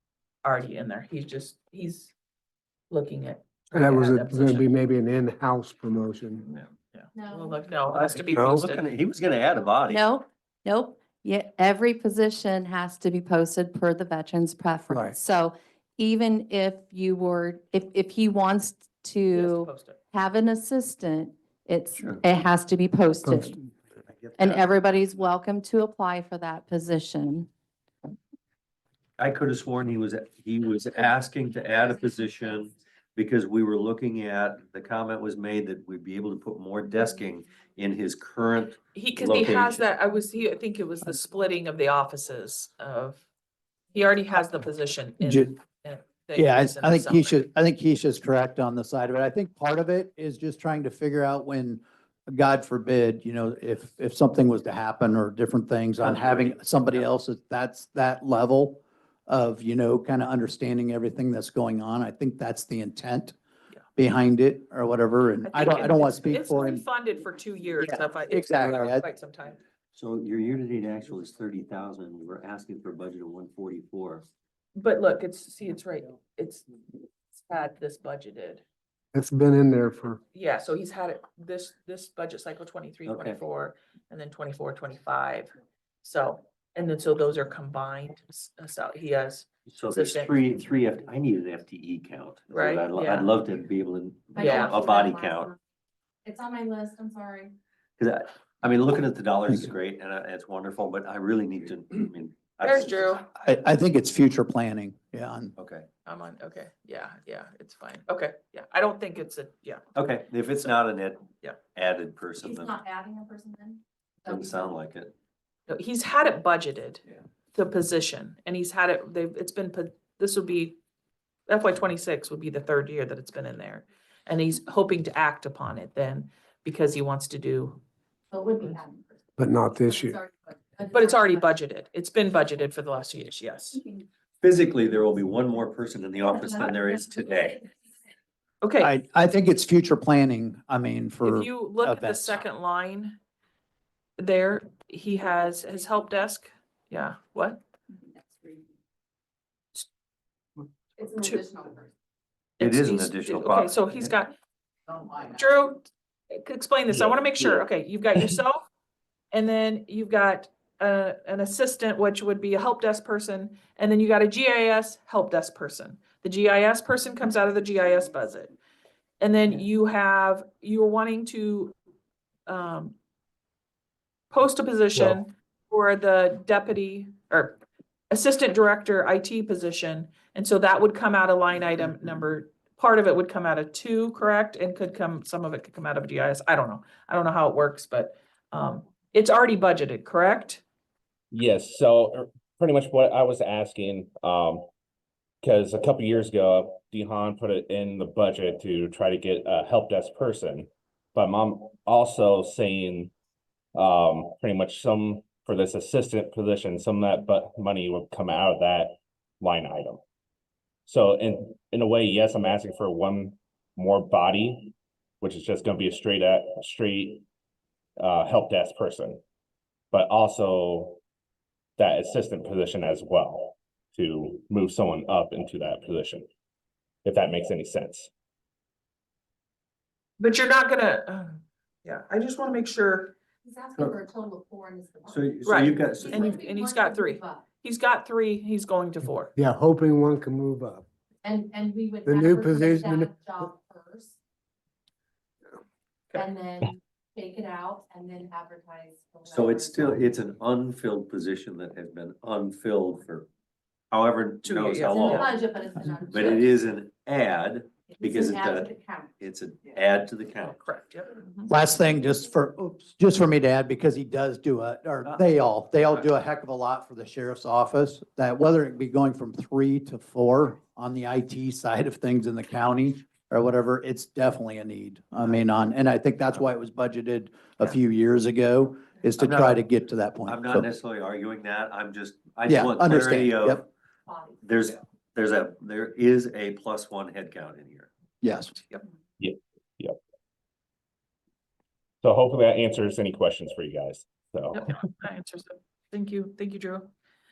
already in there. He's just, he's looking at. And that was Yeah, a- that gonna be position. maybe an in-house promotion. Yeah, yeah. No. Well, look, no, it has to be No, look at posted. it. He was gonna add a body. No, nope. Yeah, every position has to be posted per the veteran's preference. So even if you were, if, if he wants He has to to post it. have an assistant, it's, Sure. it has to be posted. Posted. I get And that. everybody's welcome to apply for that position. I could have sworn he was, he was asking to add a position because we were looking at, the comment was made that we'd be able to put more desking in his current, He, cause he has Location. that, I was, he, I think it was the splitting of the offices of, he already has the position in. Ju- Yeah, I, I think he should. should, I think Keisha's correct on the side of it. I think part of it is just trying to figure out when, God forbid, you know, if, if something was to happen or different things on having somebody else at that's that level of, you know, kind of understanding everything that's going on. I think that's the intent Yeah. behind it or whatever. And I think don't, I it- don't want it's- to speak it's for been him. Funded for two years. Yeah, if I- it's been exactly. around I- Quite some time. so your year-to-date actual is thirty thousand, we're asking for a budget of one forty-four. But look, it's, see, it's right, it's it's had this budgeted. It's been in there for, Yeah, so he's had it this, this budget cycle twenty-three, Okay. twenty-four, and then twenty-four, twenty-five. So, and then so those are combined, s- uh, so he has, So there's Assistant. three, three, F- I need an FTE count. is what Right, I'd, lo- yeah. I'd love to be able to, I Yeah. a body count. It's on my list, I'm sorry. Cause I, I mean, looking at the dollars is great and I- it's wonderful, but I really need to, I mean. I- there's Drew. I, I think it's future planning. Yeah. on- Okay, I'm on, okay, yeah, yeah, it's fine. Okay, yeah, I don't think it's a, yeah, okay, if it's not an ed, Yeah. added person, then adding a person then? doesn't sound like it. no, he's had it budgeted. Yeah. The position, and he's had it, they've, it's been, put. this would be FY twenty-six would be the third year that it's been in there. And he's hoping to act upon it then, because he wants to do It would be adding. but not this year. But it's already budgeted. It's been budgeted for the last two years, yes. Physically, there will be one more person in the office than there is today. Okay, I, I think it's future planning. I mean, for. if you look at the events. second line there, he has his help desk. Yeah, what? It's an Two. additional person. It It's- is an he's- additional Okay, box. so he's got, Drew, e- explain this. I want to make sure. Yeah. Okay, you've got yourself and then you've got uh, an assistant, which would be a help desk person, and then you got a GIS help desk person. The GIS person comes out of the GIS budget. And then you have, you're wanting to um post a position for the deputy or assistant director IT position. And so that would come out of line item Mm-hmm. number, part of it would come out of two, correct? And could come, some of it could come out of GIS. I don't know. I don't know how it works, but um it's already budgeted, correct? Yes, so er, pretty much what I was asking, um, because a couple years ago, Dehan put it in the budget to try to get a help desk person. But I'm also saying, um, pretty much some for this assistant position, some of that but money would come out of that line item. So in in a way, yes, I'm asking for one more body, which is just gonna be a straight at straight uh help desk person. But also that assistant position as well to move someone up into that position. If that makes any sense. But you're not gonna, uh, yeah, I just want to make sure He's asking for a total of four and it's. So, so Right. you've got, And you- and he's got three. he's got three, he's going to four. Yeah, hoping one can move up. And, and we would. The new advertise position- the new- that Job first. Okay. And then take it out and then advertise. for so it's still, whatever it's an unfilled position that has been unfilled for however Two knows years. how It's in the long. budget, but it's an. But it is an ad, It's because an it add does- to the count. it's an add to the count. Correct, yep. Last thing, just for, oops, just for me to add, because he does do a, Uh-huh. or they all, they all do a heck of a lot for the sheriff's office. That whether it be going from three to four on the IT side of things in the county or whatever, it's definitely a need. I mean, on, and I think that's why it was budgeted a few years ago, is to I'm not- try to get to that point. I'm So, not necessarily arguing that, I'm just, I Yeah, just want understand, clarity of, yep. Body. there's, there's a, there is a plus one headcount in here. Yes. So hopefully that answers any questions for you guys. So. Yep, That answers it. Thank you, thank you, Drew.